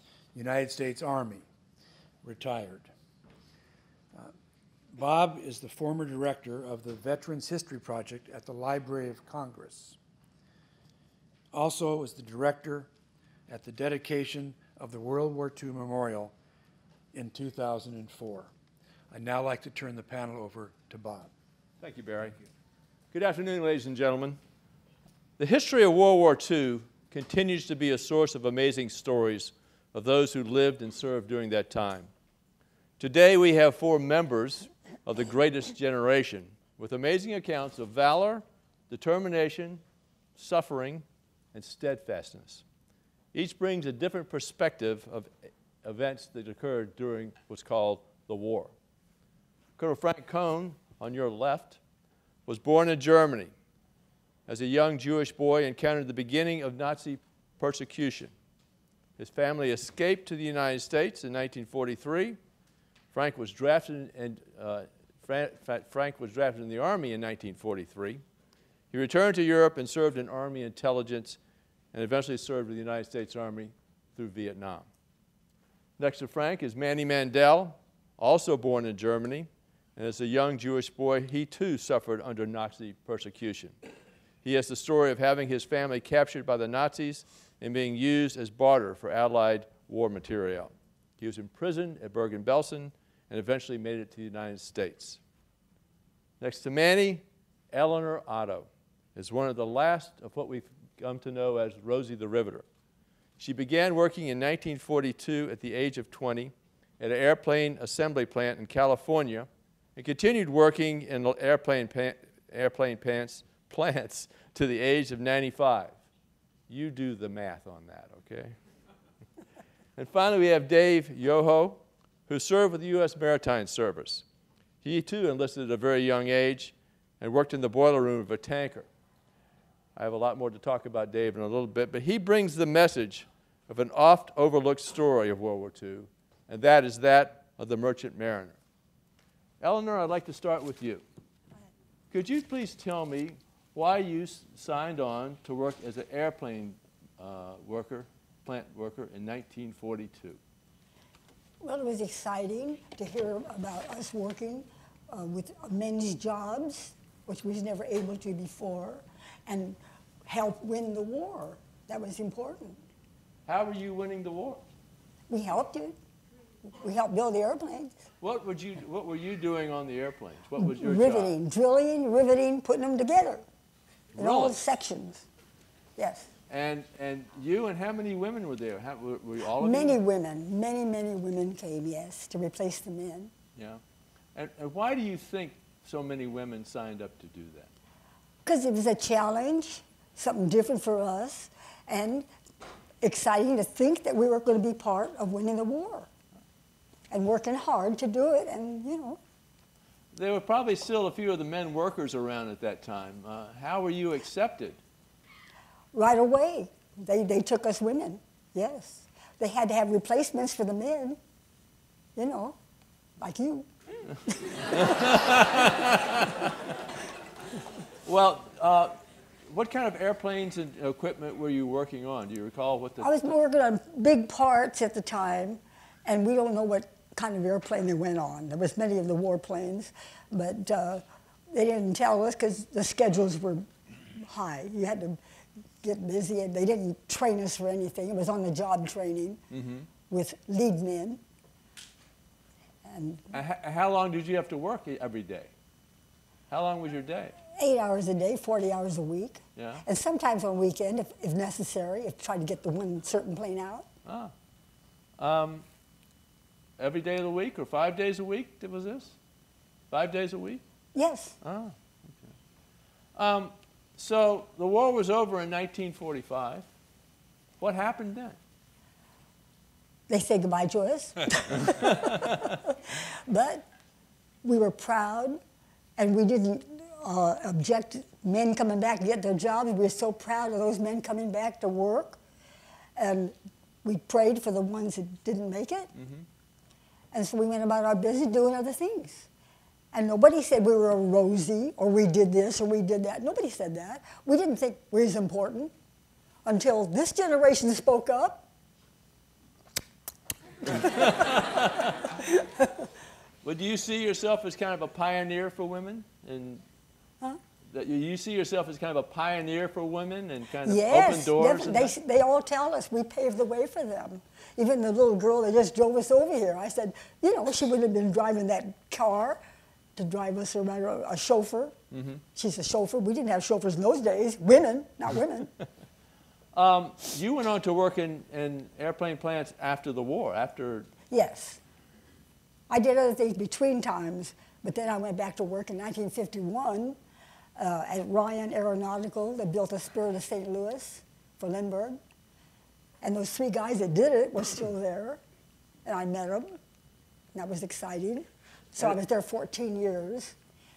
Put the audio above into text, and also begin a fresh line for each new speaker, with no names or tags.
United States Army, retired. Uh, Bob is the former director of the Veterans History Project at the Library of Congress. Also is the director at the dedication of the World War II Memorial in 2004. I'd now like to turn the panel over to Bob.
Thank you, Barry. Good afternoon, ladies and gentlemen. The history of World War II continues to be a source of amazing stories of those who lived and served during that time. Today, we have four members of the greatest generation with amazing accounts of valor, determination, suffering, and steadfastness. Each brings a different perspective of events that occurred during what's called the war. Colonel Frank Cohn, on your left, was born in Germany. As a young Jewish boy, encountered the beginning of Nazi persecution. His family escaped to the United States in 1943. Frank was drafted, and uh, Frank was drafted in the Army in 1943. He returned to Europe and served in Army intelligence and eventually served with the United States Army through Vietnam. Next to Frank is Manny Mandel, also born in Germany. And as a young Jewish boy, he too suffered under Nazi persecution. He has the story of having his family captured by the Nazis and being used as barter for Allied war material. He was imprisoned at Bergen-Belsen and eventually made it to the United States. Next to Manny, Elinor Otto is one of the last of what we've come to know as Rosie the Riveter. She began working in 1942 at the age of 20 at an airplane assembly plant in California and continued working in airplane, airplane pants, plants to the age of 95. You do the math on that, okay? and finally, we have Dave Yoho, who served with the U.S. Maritime Service. He too enlisted at a very young age and worked in the boiler room of a tanker. I have a lot more to talk about Dave in a little bit, but he brings the message of an oft overlooked story of World War II, and that is that of the merchant mariner. Elinor, I'd like to start with you. Could you please tell me why you signed on to work as an airplane uh, worker, plant worker in 1942?
Well, it was exciting to hear about us working uh, with men's jobs, which we was never able to before, and help win the war. That was important.
How were you winning the war?
We helped it. We helped build the airplanes.
What would you? What were you doing on the airplanes? What was your
riveting,
job?
drilling, riveting, putting them together in
really?
all sections. Yes.
And and you and how many women were there? How, were, were all of
many
you?
women, many many women came. Yes, to replace the men.
Yeah. And, and why do you think so many women signed up to do that?
Because it was a challenge, something different for us, and exciting to think that we were going to be part of winning the war and working hard to do it, and you know.
There were probably still a few of the men workers around at that time. Uh, how were you accepted?
Right away. They, they took us women, yes. They had to have replacements for the men, you know, like you.
well, uh, what kind of airplanes and equipment were you working on? Do you recall what the?
I was working on big parts at the time, and we don't know what kind of airplane they went on. There was many of the warplanes, but uh, they didn't tell us because the schedules were high. You had to get busy, and they didn't train us for anything. It was on the job training mm-hmm. with lead men.
And how long did you have to work every day? How long was your day?
Eight hours a day, 40 hours a week.
Yeah.
And sometimes on weekend, if, if necessary, if trying to get the one certain plane out.
Ah. Um, every day of the week or five days a week It was this? Five days a week?
Yes.
Ah, okay. Um, so the war was over in 1945. What happened then?
They said goodbye to us. but we were proud and we didn't uh, object men coming back to get their jobs. We were so proud of those men coming back to work. And we prayed for the ones that didn't make it. Mm-hmm. And so we went about our business doing other things. And nobody said we were a Rosie or we did this or we did that. Nobody said that. We didn't think we was important until this generation spoke up.
Well, do you see yourself as kind of a pioneer for women? And? That you, see yourself as kind of a pioneer for women and kind of
Yes,
open doors? and
they, they all tell us we paved the way for them. Even the little girl that just drove us over here, I said, you know, she would have been driving that car to drive us around, a a chauffeur.
Mm-hmm.
She's a chauffeur. We didn't have chauffeurs in those days, women, not women.
Um, you went on to work in, in airplane plants after the war, after
yes. I did other things between times, but then I went back to work in 1951 uh, at Ryan Aeronautical. They built a Spirit of St. Louis for Lindbergh. And those three guys that did it were still there. And I met them. And that was exciting. So I was there 14 years.